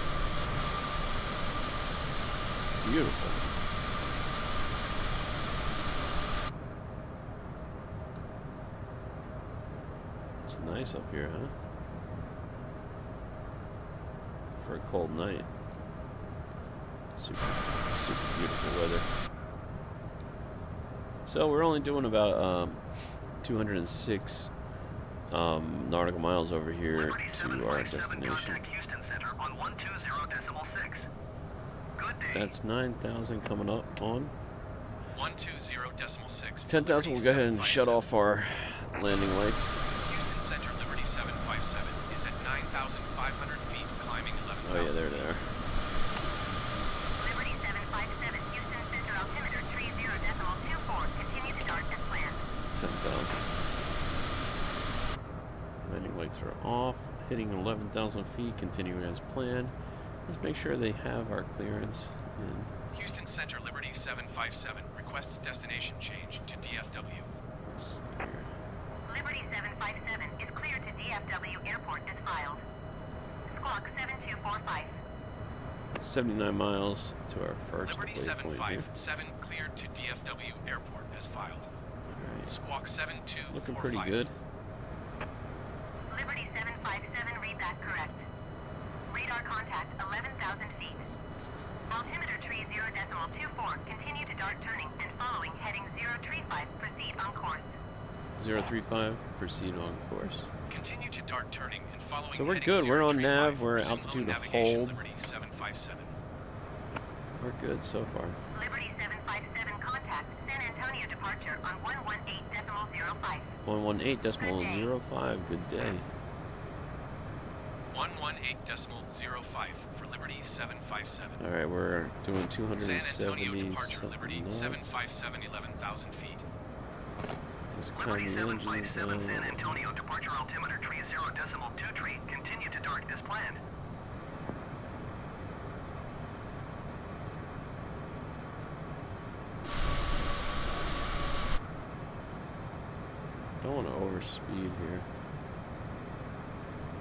Beautiful. It's nice up here, huh? For a cold night. Super, super beautiful weather. So we're only doing about um, 206 um, nautical miles over here to our destination. Houston Center on 120.6. That's 9,000 coming up on. 120.6. 10,000, we'll go ahead and shut off our landing lights. Houston Center Liberty 757 is at 9,500 feet, climbing 11,000. Oh yeah, there they are. Liberty 757, Houston Center altimeter 30.24. Continue to dart as planned. 10,000. Landing lights are off. Hitting 11,000 feet. Continue as planned. Let's make sure they have our clearance. And Houston Center Liberty 757 requests destination change to DFW. let's see here. Liberty 757 is cleared to DFW Airport as filed. Squawk 7245. 79 miles to our first Liberty waypoint here. 757 cleared to DFW Airport as filed. Alright, Squawk 7245. Looking pretty good. Liberty 757, read that correct. Radar contact 11,000 feet. Altimeter tree 0.24. Continue to dart turning and following heading 035. Proceed on course. 035. Proceed on course. Continue to dart turning and following So we're good. We're on nav. We're resume altitude navigation, hold. Liberty 757. We're good so far. Liberty 757, contact San Antonio departure on 118.05. 118 decimal zero five. Good day. 118.05 for Liberty 757. Alright, we're doing 270 San Antonio 270 departure Liberty something knots. 757 11,000 feet. Let's calm Liberty the engine 757 San down. Antonio departure altimeter tree 0.2 tree. Continue to dart as planned. Don't want to overspeed here.